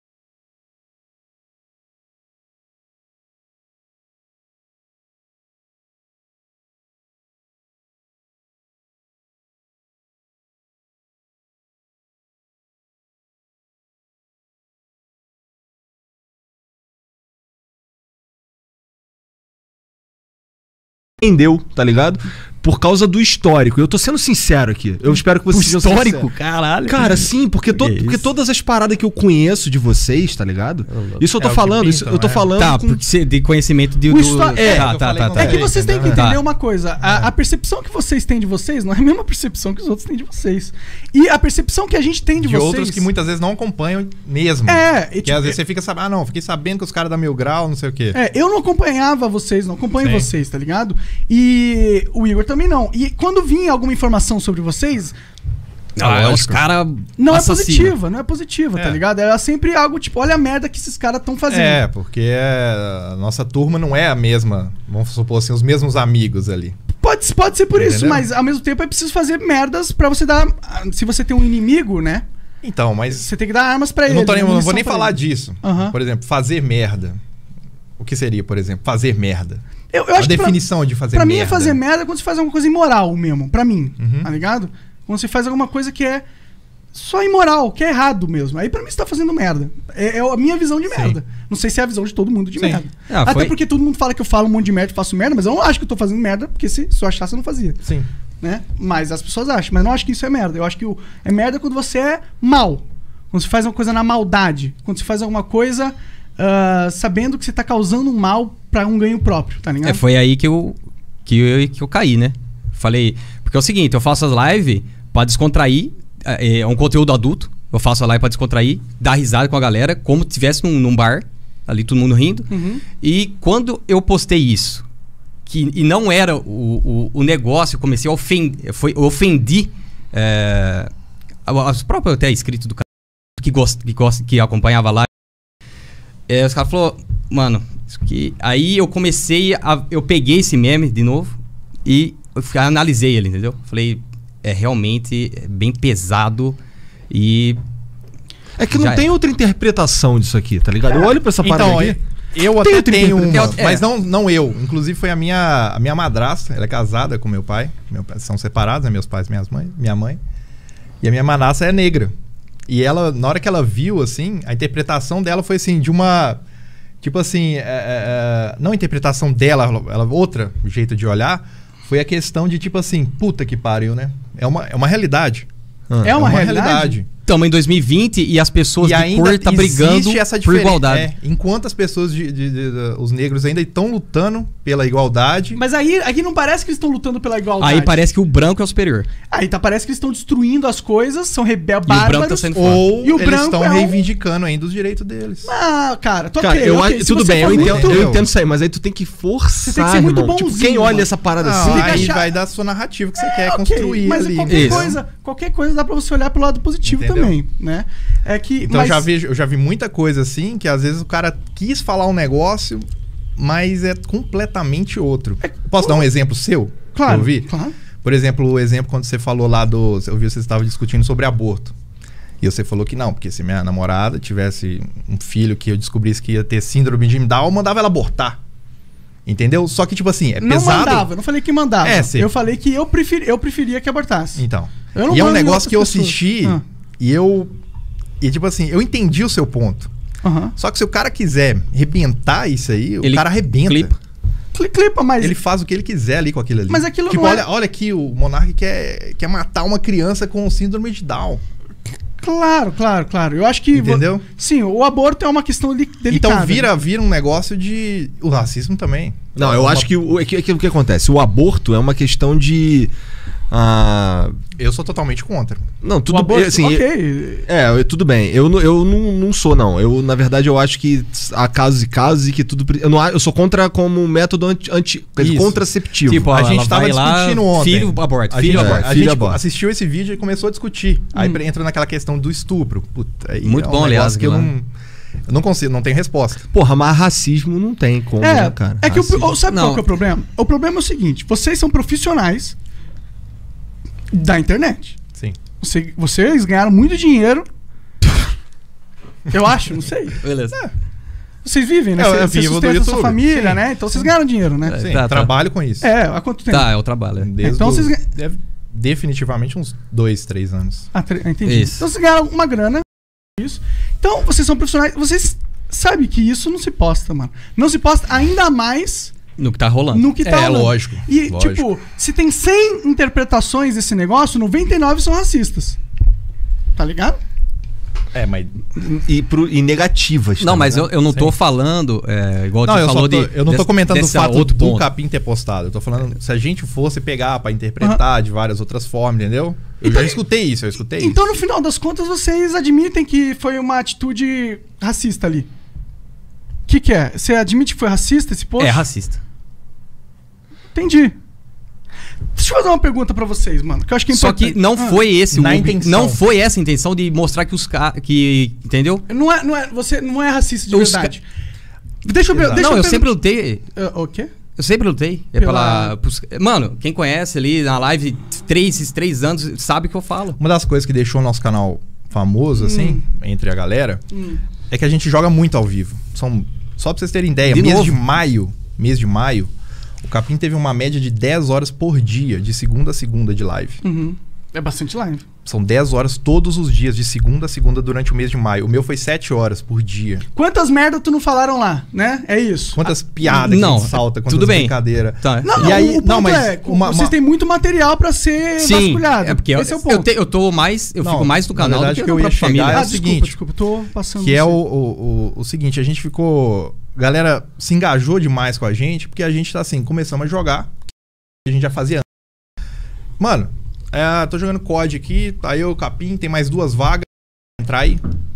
Entendeu, tá ligado? Por causa do histórico. Eu tô sendo sincero aqui. Eu espero que vocês sejam histórico, caralho. Cara, sim, porque, to- Que isso? porque todas as paradas que eu conheço de vocês, tá ligado? Isso eu tô É o falando, isso, pintam, eu tô é. falando Tá, com- porque você de conhecimento de, O do... histó- é, tá, eu tá, tá, tá. É que vocês têm que entendeu? entender Tá. uma coisa. A, a percepção que vocês têm de vocês não é a mesma percepção que os outros têm de vocês. E a percepção que a gente tem de, De vocês. outros que muitas vezes não acompanham mesmo. É, e Que tipo, às vezes você fica sabendo, ah, não, fiquei sabendo que os caras da Mil Grau, não sei o quê. É, eu não acompanhava vocês, não acompanho Sim. vocês, tá ligado? E o Igor também não. E quando vinha alguma informação sobre vocês, Ah, é os caras não é positiva, não é positiva, tá É. ligado? Era sempre algo tipo, olha a merda que esses caras estão fazendo. É, porque é- a nossa turma não é a mesma, vamos supor assim, os mesmos amigos ali. Pode, pode ser por isso, Entendeu? mas ao mesmo tempo é preciso fazer merdas pra você dar. Se você tem um inimigo, né? Então, mas Você tem que dar armas pra eu ele. não, tô nem- não munição vou nem falar ele. disso. Aham. Por exemplo, fazer merda. O que seria, por exemplo, fazer merda? Eu, eu a acho que pra- definição de fazer Pra merda. mim é fazer merda quando você faz alguma coisa imoral mesmo. Pra mim. Uhum. Tá ligado? Quando você faz alguma coisa que é só imoral, que é errado mesmo. Aí pra mim você tá fazendo merda. É, é a minha visão de Sim. merda. Não sei se é a visão de todo mundo de Sim. merda. Ah, Até foi- porque todo mundo fala que eu falo um monte de merda e faço merda, mas eu não acho que eu tô fazendo merda, porque se, se eu achasse eu não fazia. Sim. Né? Mas as pessoas acham. Mas não acho que isso é merda. Eu acho que o, é merda quando você é mal. Quando você faz uma coisa na maldade. Quando você faz alguma coisa ah, sabendo que você tá causando um mal pra um ganho próprio, tá ligado? É, foi aí que eu, que eu que eu caí, né? Falei, porque é o seguinte, eu faço as lives pra descontrair, é, é um conteúdo adulto. Eu faço a live pra descontrair, dar risada com a galera, como se tivesse num, num bar, ali todo mundo rindo. Uhum. E quando eu postei isso, que, e não era o, o, o negócio, eu comecei a ofender, foi, eu ofendi é, as próprias até inscritos do canal que, gost, que, gost, que acompanhava lá. É, os caras falaram, mano, isso aqui. Aí eu comecei a. Eu peguei esse meme de novo e analisei ele, entendeu? Falei, é realmente bem pesado e. É que não Já é. tem outra interpretação disso aqui, tá ligado? Eu olho pra essa parada Então, aqui. eu Tem até tenho uma. É. mas não, não eu. Inclusive foi a minha, a minha madrasta, ela é casada com meu pai. Meu pai são separados, né? meus pais e minhas mães, minha mãe. E a minha madrasta é negra. E ela, na hora que ela viu, assim, a interpretação dela foi assim, de uma. Tipo assim, é, é, é, não a interpretação dela, ela, outra jeito de olhar, foi a questão de tipo assim, puta que pariu, né? É uma, é uma realidade. É uma realidade? Estamos em 2020 e as pessoas e de ainda cor tá brigando existe essa por igualdade. É, enquanto as pessoas, de, de- de- de- os negros ainda estão lutando pela igualdade. Mas aí aqui não parece que eles estão lutando pela igualdade. Aí parece que o branco é o superior. Aí tá, parece que eles estão destruindo as coisas, são rebeldes E o branco tá bárbaros. saindo Ou E o eles branco estão é um- reivindicando ainda os direitos deles. Ah, cara, tô Cara, ok, eu ok. acho- Se tudo bem, eu entendo, muito- eu entendo isso aí, mas aí tu tem que forçar, Você tem que ser muito irmão. Tipo, bonzinho, quem olha mano. essa parada Não, assim... aí achar- vai dar a sua narrativa que você quer Ok, construir mas ali. qualquer Isso. coisa, qualquer coisa dá pra você olhar pelo lado positivo Entendeu? também, né? É que Então mas, eu, já vi, eu já vi muita coisa assim, que às vezes o cara quis falar um negócio, mas é completamente outro. Posso dar um exemplo seu? claro, eu vi? claro. Por exemplo, o exemplo quando você falou lá do. Eu vi que você estava discutindo sobre aborto. E você falou que não, porque se minha namorada tivesse um filho que eu descobrisse que ia ter síndrome de Down, eu mandava ela abortar. Entendeu? Só que, tipo assim, é não pesado. mandava, eu não falei que mandava. É, sim. eu falei que eu, preferi, eu preferia que abortasse. Então. Eu não E é um negócio que eu pessoas. assisti Ah. E eu. E tipo assim, eu entendi o seu ponto. Aham. Só que se o cara quiser arrebentar isso aí, o Ele cara arrebenta. clipa. Cli- Clipa, mas. Ele faz o que ele quiser ali com aquilo ali. Mas aquilo tipo, não é- olha, olha aqui, o Monark quer, quer matar uma criança com síndrome de Down. Claro, claro, claro. Eu acho que. vo- Entendeu? Sim, o aborto é uma questão de- delicada. Então vira, vira um negócio de. O racismo também. Não, eu Uma- acho que o é que, é que o que acontece? O aborto é uma questão de. Ah, Eu sou totalmente contra. não, tudo bem. Assim, ok. É, eu- tudo bem. Eu, não- eu não, não sou, não. Eu, na verdade, eu acho que há casos e casos e que tudo. Eu, não, a- eu sou contra como método anti, anti- Isso. contraceptivo. Tipo, a gente tava vai lá, discutindo ontem. Filho aborto, A filho gente, aborto. a filho gente aborto. assistiu esse vídeo e começou a discutir. Aí Hum. entra naquela questão do estupro. Puta, Muito é um bom, aliás, que eu não, eu não consigo, não tenho resposta. Porra, mas racismo não tem como, É, né, cara? é que o- sabe Não. qual que é o problema? O problema é o seguinte: vocês são profissionais da internet. Sim. Você- vocês ganharam muito dinheiro. Eu acho, não sei. Beleza. Vocês vivem, né? É, eu Você- do sustenta sua YouTube. família, Sim. né? Então vocês ganharam dinheiro, né? É, Sim, tá, tá. trabalho com isso. É, há quanto tempo? Tá, é o trabalho. Desde Então o- vocês ganham- deve- definitivamente uns dois, três anos. Ah, tre- entendi. Isso. Então vocês ganharam uma grana. Isso. Então, vocês são profissionais. Vocês sabem que isso não se posta, mano. Não se posta ainda mais No que tá rolando. no que tá É, rolando. lógico, E, lógico. tipo, se tem 100 interpretações desse negócio, 99 são racistas. Tá ligado? É, mas. E, pro, e negativas. Não, também, mas né? eu, eu não tô Sim. falando, é, igual Não, você falou tô- de. eu não tô desse- comentando o fato outro do ponto. capim ter postado. Eu tô falando se a gente fosse pegar pra interpretar de várias outras formas, entendeu? Eu Então- já escutei isso, eu escutei Então, isso. no final das contas, vocês admitem que foi uma atitude racista ali. O que, que é? Você admite que foi racista esse post? É racista. Entendi. Deixa eu fazer uma pergunta pra vocês, mano, que eu acho que é Só que não Ah, foi esse Na o intenção. Não foi essa a intenção de mostrar que os caras. Que. Entendeu? Não é, não é, você não é racista de Os verdade. Deixa eu, Exato. deixa não, eu per- sempre lutei. Ah, o quê? Eu sempre lutei. É Pela- pela. Mano, quem conhece ali na live três, esses três anos sabe o que eu falo. Uma das coisas que deixou o nosso canal famoso, assim, entre a galera, Hum. é que a gente joga muito ao vivo. São, só pra vocês terem ideia, De mês novo. de maio, mês de maio, o Capim teve uma média de 10 horas por dia, de segunda a segunda de live. Uhum. É bastante live. São 10 horas todos os dias, de segunda a segunda, durante o mês de maio. O meu foi 7 horas por dia. Quantas merda tu não falaram lá, né? É isso. Quantas piadas não, que a gente salta, quantas tudo bem. brincadeiras. Tá. Não, E não, aí- não, mas é, uma- vocês uma- têm muito material pra ser Sim, vasculhado. é porque eu, Esse é o eu, ponto. te- eu tô mais. Eu Não, fico mais no na canal do que que eu ia chegar família. é ah, o desculpa, seguinte, desculpa, eu tô passando. Que é o, o, o, o seguinte, a gente ficou. Galera se engajou demais com a gente, porque a gente tá assim, começamos a jogar. A gente já fazia antes. Mano, é, tô jogando COD aqui, tá eu, Capim, tem mais duas vagas. Entrar aí,